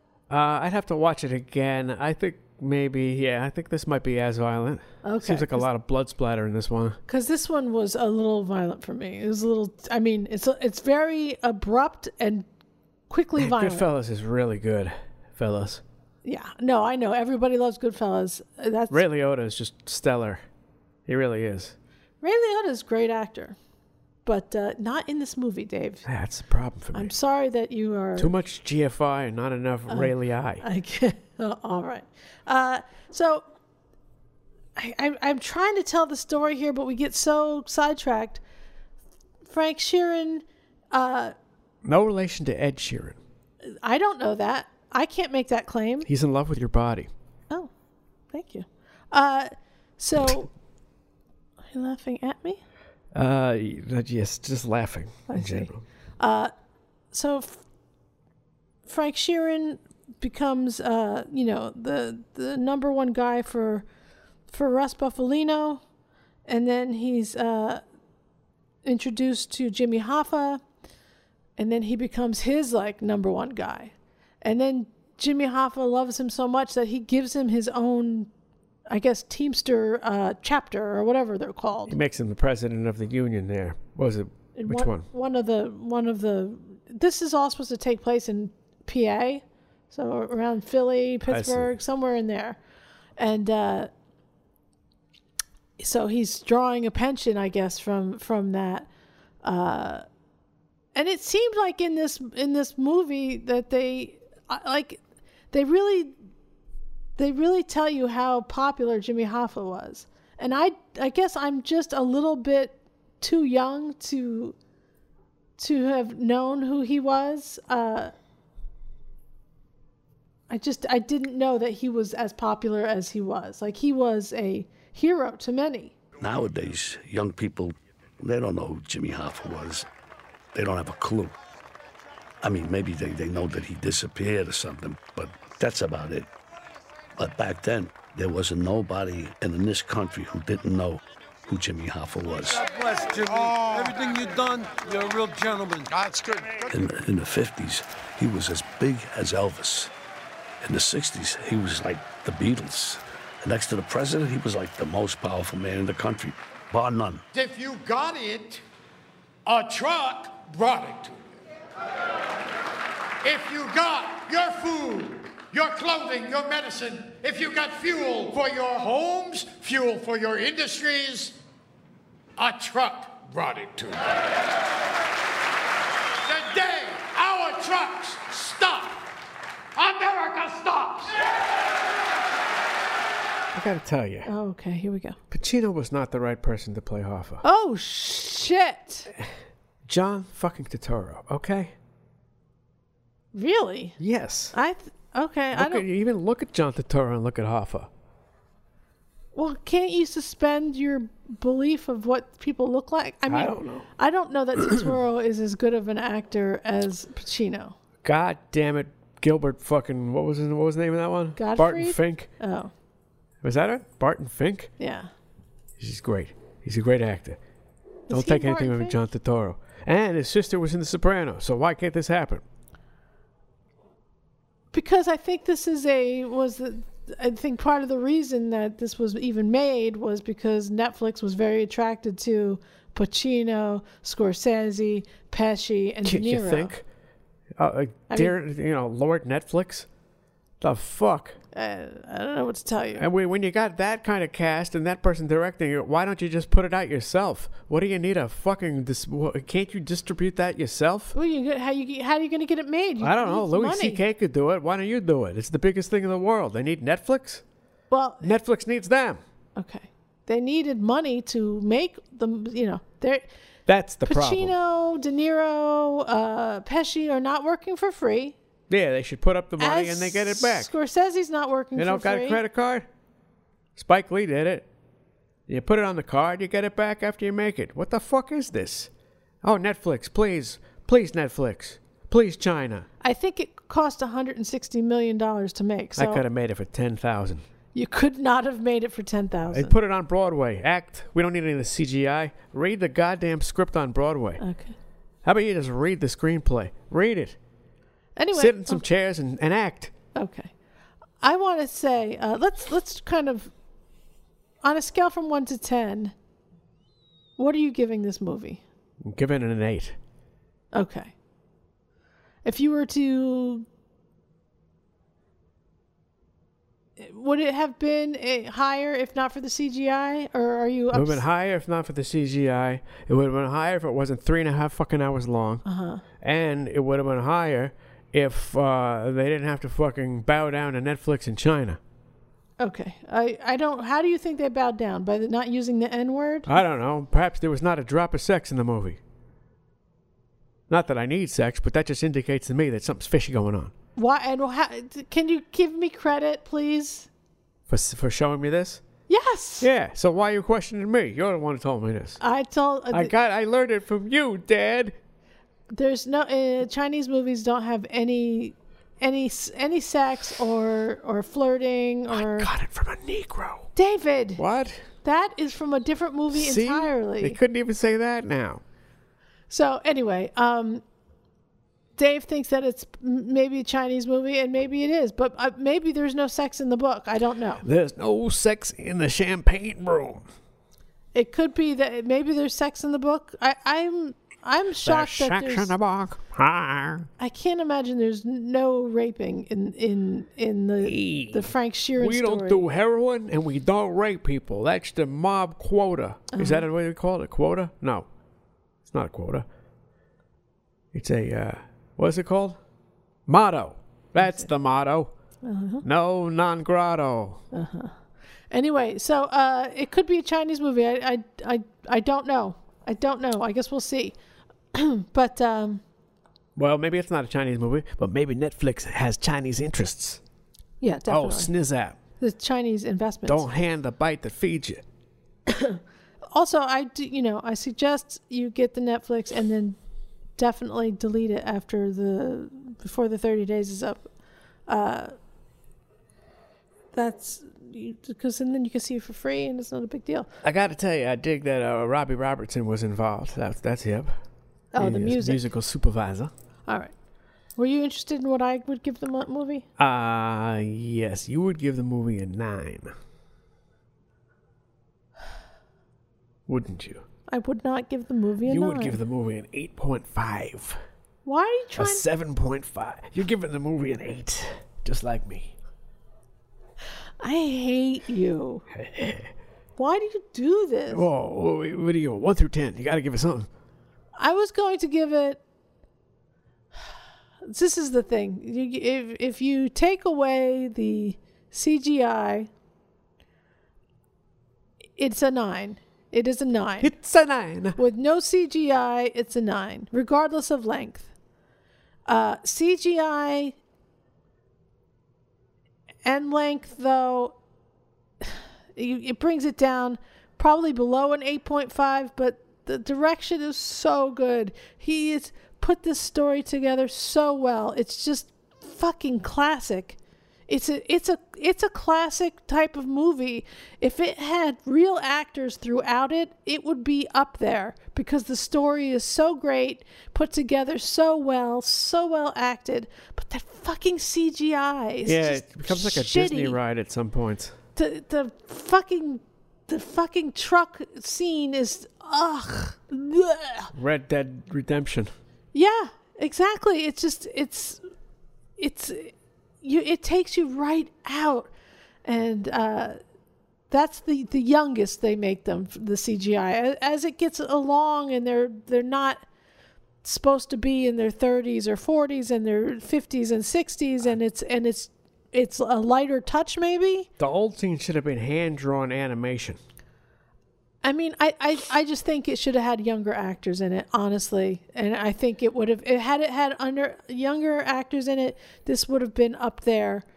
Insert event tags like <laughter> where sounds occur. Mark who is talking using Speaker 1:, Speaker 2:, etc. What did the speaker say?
Speaker 1: Uh, I'd have to watch it again. I think maybe. Yeah, I think this might be as violent.
Speaker 2: Okay,
Speaker 1: Seems like a
Speaker 2: 'cause-
Speaker 1: lot of blood splatter in this one.
Speaker 2: Because this one was a little violent for me. It was a little. I mean, it's it's very abrupt and quickly
Speaker 1: <laughs>
Speaker 2: violent.
Speaker 1: Goodfellas is really good, fellas.
Speaker 2: Yeah. No, I know everybody loves Goodfellas. That's
Speaker 1: Ray Liotta is just stellar. He really is.
Speaker 2: Ray Liotta's a great actor, but uh, not in this movie, Dave.
Speaker 1: That's the problem for me.
Speaker 2: I'm sorry that you are
Speaker 1: Too much GFI and not enough
Speaker 2: Uh,
Speaker 1: Ray Liotta.
Speaker 2: I can't. <laughs> All right. Uh, so I, I'm, I'm trying to tell the story here, but we get so sidetracked. Frank Sheeran, uh,
Speaker 1: No relation to Ed Sheeran.
Speaker 2: I don't know that. I can't make that claim.
Speaker 1: He's in love with your body.
Speaker 2: Oh, thank you. Uh, so, are you laughing at me?
Speaker 1: Uh, y- yes, just laughing in general.
Speaker 2: Uh, so F- Frank Sheeran becomes, uh, you know, the the number one guy for for Russ Buffalino, and then he's uh, introduced to Jimmy Hoffa, and then he becomes his like number one guy, and then Jimmy Hoffa loves him so much that he gives him his own, I guess, Teamster uh, chapter or whatever they're called.
Speaker 1: He makes him the president of the union there. What was it?
Speaker 2: In
Speaker 1: Which
Speaker 2: one,
Speaker 1: one?
Speaker 2: One of the one of the. This is all supposed to take place in PA, so around Philly,
Speaker 1: see.
Speaker 2: Pittsburgh, somewhere in there, and uh, so he's drawing a pension, I guess, from from that. Uh, and it seemed like in this in this movie that they I- like they really they really tell you how popular Jimmy Hoffa was. And I I guess I'm just a little bit too young to to have known who he was. Uh I just I didn't know that he was as popular as he was. Like he was a hero to many.
Speaker 3: Nowadays, young people, they don't know who Jimmy Hoffa was. They don't have a clue. I mean, maybe they, they know that he disappeared or something, but that's about it. But back then, there wasn't nobody in this country who didn't know who Jimmy Hoffa was.
Speaker 4: God bless, Jimmy. Everything you've done, you're a real gentleman. That's good.
Speaker 3: In, in the 50s, he was as big as Elvis. In the 60s, he was like the Beatles. And next to the president, he was like the most powerful man in the country, bar none.
Speaker 5: If you got it, a truck brought it to you. If you got your food, your clothing, your medicine, if you got fuel for your homes, fuel for your industries, a truck brought it to you. The day our trucks stop, America stops.
Speaker 1: I gotta tell you,
Speaker 2: Oh, okay, here we go.
Speaker 1: Pacino was not the right person to play Hoffa.
Speaker 2: Oh shit.
Speaker 1: John fucking Totoro, okay?
Speaker 2: Really?
Speaker 1: Yes.
Speaker 2: I th- okay, I
Speaker 1: Look at,
Speaker 2: don't
Speaker 1: even look at John Totoro and look at Hoffa.
Speaker 2: Well, can't you suspend your belief of what people look like? I mean,
Speaker 1: I don't know.
Speaker 2: I don't know
Speaker 1: <clears throat>
Speaker 2: that Totoro is as good of an actor as Pacino.
Speaker 1: God damn it, Gilbert fucking what was his, what was the name of that one? Barton
Speaker 2: Gottfried?
Speaker 1: Fink.
Speaker 2: Oh,
Speaker 1: Was that it? Barton Fink.
Speaker 2: yeah.
Speaker 1: He's great. He's a great actor. Don't
Speaker 2: he
Speaker 1: take anything
Speaker 2: Barton
Speaker 1: away from John Totoro. And his sister was in The Sopranos, so why can't this happen?
Speaker 2: Because I think this is a was the, I think part of the reason that this was even made was because Netflix was very attracted to Pacino, Scorsese, Pesci, and De
Speaker 1: Can you
Speaker 2: Niro.
Speaker 1: think? Uh, uh,
Speaker 2: I
Speaker 1: dear, you know, Lord Netflix. The fuck.
Speaker 2: Uh, I don't know what to tell you.
Speaker 1: And we, when you got that kind of cast and that person directing it, why don't you just put it out yourself? What do you need a fucking? Dis- wha- can't you distribute that yourself?
Speaker 2: Well, you get, how you get- how are you going to get it made? You
Speaker 1: I don't know.
Speaker 2: need
Speaker 1: Louis
Speaker 2: money.
Speaker 1: C.K. could do it. Why don't you do it? It's the biggest thing in the world. They need Netflix.
Speaker 2: Well,
Speaker 1: Netflix needs them.
Speaker 2: Okay. They needed money to make them, you know, they're
Speaker 1: That's the problem.
Speaker 2: Pacino, De Niro, uh, Pesci are not working for free.
Speaker 1: Yeah, they should put up the money
Speaker 2: As
Speaker 1: and they get it back.
Speaker 2: Scorsese's not working
Speaker 1: They
Speaker 2: for
Speaker 1: don't got
Speaker 2: free.
Speaker 1: a credit card. Spike Lee did it. You put it on the card, you get it back after you make it. What the fuck is this? Oh, Netflix, please. Please, Netflix. Please, China.
Speaker 2: I think it cost 160 million dollars to make. So
Speaker 1: I could have made it for 10,000.
Speaker 2: You could not have made it for 10,000.
Speaker 1: They put it on Broadway. Act. We don't need any of the CGI. Read the goddamn script on Broadway.
Speaker 2: Okay.
Speaker 1: How about you just read the screenplay? Read it.
Speaker 2: Anyway,
Speaker 1: Sit in some
Speaker 2: okay.
Speaker 1: chairs and, and act.
Speaker 2: Okay. I want to say uh, let's let's kind of on a scale from 1 to 10 what are you giving this movie?
Speaker 1: Give it an eight.
Speaker 2: Okay. If you were to would it have been eh, higher if not for the CGI or are you
Speaker 1: It would have been
Speaker 2: ups-
Speaker 1: higher if not for the CGI. It would have been higher if it wasn't three and a half fucking hours long.
Speaker 2: Uh-huh.
Speaker 1: And it would have been higher if uh, they didn't have to fucking bow down to Netflix in China.
Speaker 2: Okay. I I don't how do you think they bowed down by the, not using the N word?
Speaker 1: I don't know. Perhaps there was not a drop of sex in the movie. Not that I need sex, but that just indicates to me that something's fishy going on.
Speaker 2: Why and how, can you give me credit please?
Speaker 1: For, s- for showing me this?
Speaker 2: Yes.
Speaker 1: Yeah, so why are you questioning me? You're the one who told me this.
Speaker 2: I told
Speaker 1: I got I learned it from you, Dad.
Speaker 2: There's no uh, Chinese movies don't have any any s- any sex or or flirting or I got
Speaker 1: it from a Negro.
Speaker 2: David.
Speaker 1: What?
Speaker 2: That is from a different movie
Speaker 1: See?
Speaker 2: entirely.
Speaker 1: They couldn't even say that now.
Speaker 2: So anyway, um, Dave thinks that it's m- maybe a Chinese movie, and maybe it is, but uh, maybe there's no sex in the book. I don't know.
Speaker 1: There's no sex in the champagne room.
Speaker 2: It could be that it- maybe there's sex in the book. I, I'm I'm shocked
Speaker 1: there's
Speaker 2: that
Speaker 1: sex in
Speaker 2: there's.
Speaker 1: the book. Arr.
Speaker 2: I can't imagine there's n- no raping in in in the the Frank Sheeran
Speaker 1: We
Speaker 2: story.
Speaker 1: don't do heroin and we don't rape people. That's the mob quota. Is that
Speaker 2: Uh-huh.
Speaker 1: the way they call it? A quota? No. It's not a quota. It's a, uh, what is it called? Motto. That's the motto.
Speaker 2: Uh-huh.
Speaker 1: No non grotto.
Speaker 2: Uh-huh. Anyway, so uh, it could be a Chinese movie. I, I, I, I don't know. I don't know. I guess we'll see. <clears throat> but um,
Speaker 1: Well, maybe it's not a Chinese movie, but maybe Netflix has Chinese interests.
Speaker 2: yeah, definitely.
Speaker 1: Oh, sniz app.
Speaker 2: the Chinese investments.
Speaker 1: Don't hand the bite that feeds you.
Speaker 2: Also, I do, you know, I suggest you get the Netflix and then definitely delete it after the before the 30 days is up. Uh, that's because and then you can see it for free and it's not a big deal.
Speaker 1: I got to tell you, I dig that uh, Robbie Robertson was involved. That's that's hip.
Speaker 2: Oh, the
Speaker 1: He is
Speaker 2: music.
Speaker 1: musical supervisor.
Speaker 2: All right. Were you interested in what I would give the mo- movie?
Speaker 1: Ah, yes, you would give the movie a nine, wouldn't you?
Speaker 2: I would not give the movie a
Speaker 1: you
Speaker 2: nine.
Speaker 1: would give the movie an eight point five,
Speaker 2: Why are you
Speaker 1: a
Speaker 2: trying?
Speaker 1: seven point five. You're giving the movie an eight, just like me.
Speaker 2: I
Speaker 1: <laughs>
Speaker 2: hate you. Why do you do this?
Speaker 1: Whoa, what what do you? One through ten, you got to give it something.
Speaker 2: I was going to give it. This is the thing. You, if if you take away the CGI, it's a nine. It is a nine.
Speaker 1: It's a nine.
Speaker 2: With no CGI, it's a nine, regardless of length. Uh, CGI and length, though, you- it brings it down probably below an 8.5 but the direction is so good he has put this story together so well it's just fucking classic it's a it's a it's a classic type of movie if it had real actors throughout it it would be up there because the story is so great put together so well so well acted but that fucking cgi is
Speaker 1: yeah,
Speaker 2: just
Speaker 1: it becomes like a Disney
Speaker 2: shitty
Speaker 1: ride at some point.
Speaker 2: the the fucking the fucking truck scene is ugh. Blech.
Speaker 1: Red Dead Redemption.
Speaker 2: Yeah, exactly. It's just it's it's you it takes you right out and uh that's the the youngest they make them the CGI A- as it gets along and they're they're not supposed to be in their 30s or 40s and their 50s and 60s and it's and it's it's a lighter touch maybe
Speaker 1: The old scene should have been hand drawn animation.
Speaker 2: I mean, I, I, I just think it should have had younger actors in it, honestly. And I think it would have, it, had it had under younger actors in it, this would have been up there